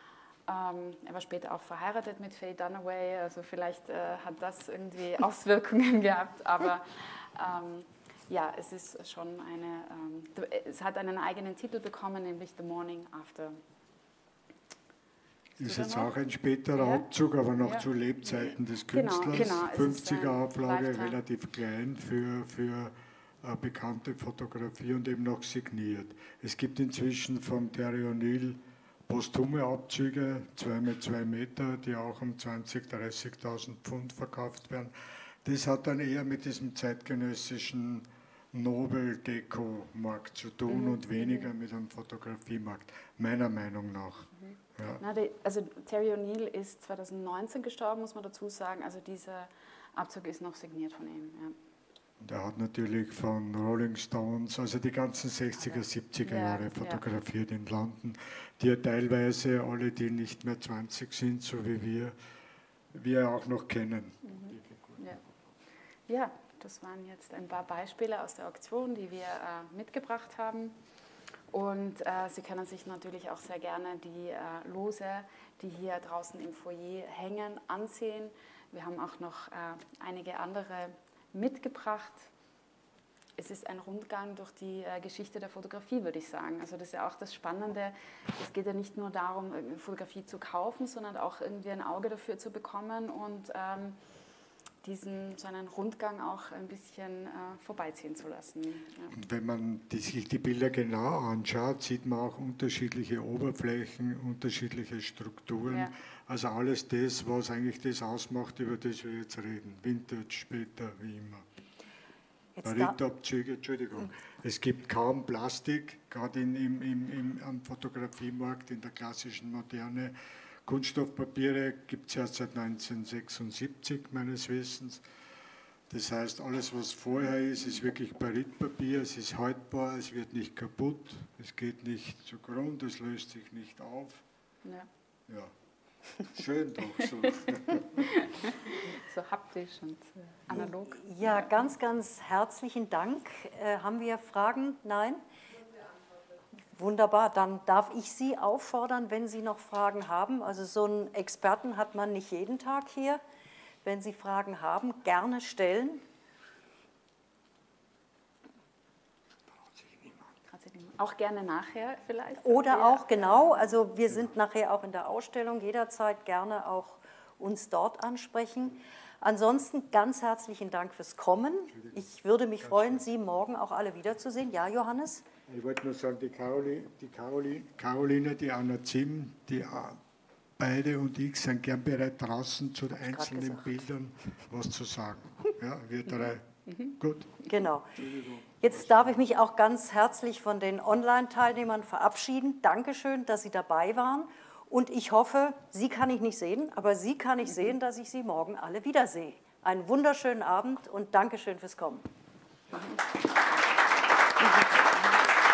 Ähm, er war später auch verheiratet mit Faye Dunaway, also vielleicht äh, hat das irgendwie Auswirkungen gehabt, aber ähm, ja, es ist schon eine, ähm, es hat einen eigenen Titel bekommen, nämlich The Morning After. Ist jetzt auch ein späterer ja. Abzug, aber noch ja. zu Lebzeiten des genau, Künstlers. Genau, genau. 50er Auflage, relativ klein für, für äh, bekannte Fotografie und eben noch signiert. Es gibt inzwischen von Terry O'Neill posthume Abzüge, zwei mit zwei Meter, die auch um 20.000, 30.000 Pfund verkauft werden. Das hat dann eher mit diesem zeitgenössischen Nobel-Deko-Markt zu tun mhm. und weniger mit einem Fotografiemarkt, meiner Meinung nach. Mhm. Ja. Na, die, also Terry O'Neill ist 2019 gestorben, muss man dazu sagen. Also dieser Abzug ist noch signiert von ihm. Ja. Und er hat natürlich von Rolling Stones, also die ganzen 60er, 70er ja, Jahre fotografiert in London, die ja teilweise alle, die nicht mehr 20 sind, so wie wir, wir auch noch kennen. Mhm. Ja. ja, das waren jetzt ein paar Beispiele aus der Auktion, die wir äh, mitgebracht haben. Und äh, Sie können sich natürlich auch sehr gerne die äh, Lose, die hier draußen im Foyer hängen, ansehen. Wir haben auch noch äh, einige andere mitgebracht. Es ist ein Rundgang durch die äh, Geschichte der Fotografie, würde ich sagen. Also das ist ja auch das Spannende. Es geht ja nicht nur darum, Fotografie zu kaufen, sondern auch irgendwie ein Auge dafür zu bekommen und ähm, diesen, so einen Rundgang auch ein bisschen äh, vorbeiziehen zu lassen. Ja. Und wenn man die, sich die Bilder genau anschaut, sieht man auch unterschiedliche Oberflächen, unterschiedliche Strukturen. Ja. Also alles das, was eigentlich das ausmacht, über das wir jetzt reden. Vintage später, wie immer. Baritabzüge, Entschuldigung. Mhm. Es gibt kaum Plastik, gerade im, im, im, am Fotografiemarkt, in der klassischen Moderne Kunststoffpapiere gibt es erst seit 1976 meines Wissens. Das heißt, alles, was vorher ist, ist wirklich Baritpapier, es ist haltbar, es wird nicht kaputt, es geht nicht zugrunde, es löst sich nicht auf. Ja. ja. Schön doch so. so haptisch und äh, analog. Ja, ganz, ganz herzlichen Dank. Äh, haben wir Fragen? Nein? Wunderbar, dann darf ich Sie auffordern, wenn Sie noch Fragen haben. Also so einen Experten hat man nicht jeden Tag hier. Wenn Sie Fragen haben, gerne stellen. Auch gerne nachher vielleicht. Oder ja. auch, genau, also wir sind nachher auch in der Ausstellung, jederzeit gerne auch uns dort ansprechen. Ansonsten ganz herzlichen Dank fürs Kommen. Ich würde mich freuen, Sie morgen auch alle wiederzusehen. Ja, Johannes? Ich wollte nur sagen, die, Caroline, die Caroline, Caroline, die Anna Zim, die beide und ich sind gern bereit, draußen zu den einzelnen Bildern was zu sagen. Ja, wir drei. Mhm. Gut. Genau. Jetzt darf ich mich auch ganz herzlich von den Online-Teilnehmern verabschieden. Dankeschön, dass Sie dabei waren. Und ich hoffe, Sie kann ich nicht sehen, aber Sie kann ich sehen, dass ich Sie morgen alle wiedersehe. Einen wunderschönen Abend und Dankeschön fürs Kommen. Applaus